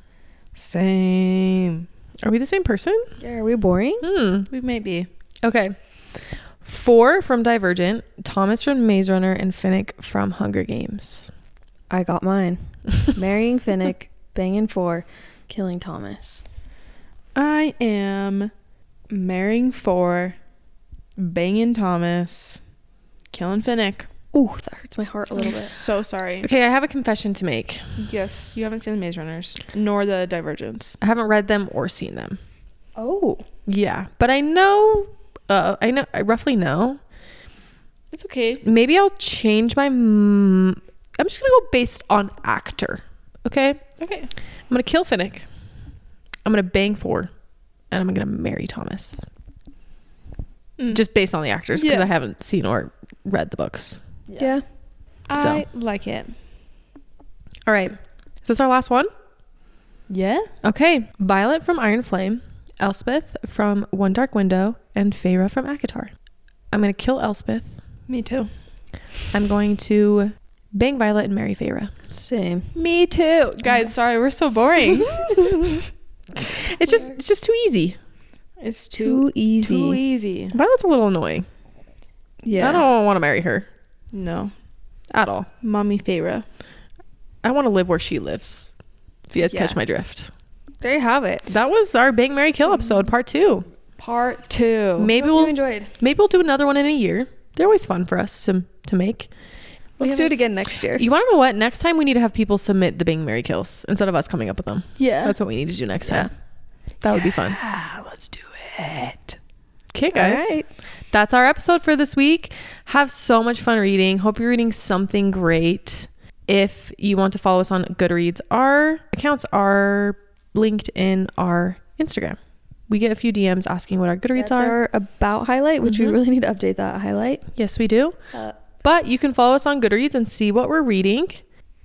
Same. Are we the same person? Yeah, are we boring? Hmm. We might be. Okay. Four from Divergent, Thomas from Maze Runner, and Finnick from Hunger Games. I got mine. Marrying Finnick, banging four, killing Thomas. I am marrying four, banging Thomas, killing Finnick. Ooh, that hurts my heart a little I'm bit. so sorry. Okay, I have a confession to make. Yes, you haven't seen the Maze Runners nor the Divergence. I haven't read them or seen them. Oh. Yeah, but I know. Uh, I know. I roughly know. It's okay. Maybe I'll change my. M- I'm just gonna go based on actor. Okay, I'm Okay. gonna kill Finnick. I'm gonna bang four, and I'm gonna marry Thomas. Mm. Just based on the actors, because Yeah. I haven't seen or read the books. Yeah. I like it. All right, is this our last one? Yeah. Okay, Violet from Iron Flame, Elspeth from One Dark Window, and Feyre from Akatar. I'm gonna kill Elspeth. Me too. I'm going to bang Violet and marry Feyre. Same. Me too. Guys, sorry, we're so boring. It's just it's just too easy. it's Too e- easy. Too easy. Violet's a little annoying. yeah. I don't want to marry her No. at all. Mommy Feyre. I want to live where she lives. If you guys Yeah. catch my drift. There you have it. That was our Bang Mary Kill episode part 2. Part two. Maybe Oh. Hope you we'll enjoyed. maybe we'll do another one in a year. They're always fun for us to to make. Let's do haven't- it again next year. You want to know what? Next time we need to have people submit the Bang Mary Kills instead of us coming up with them. yeah. That's what we need to do next Yeah. time. That would be fun. Ah, let's do it. Okay, guys. All right. That's our episode for this week. Have so much fun reading. Hope you're reading something great. If you want to follow us on Goodreads, our accounts are linked in our Instagram. We get a few DMs asking what our Goodreads That's are. our about highlight, which Mhm. we really need to update that highlight. yes, we do. Uh, But you can follow us on Goodreads and see what we're reading.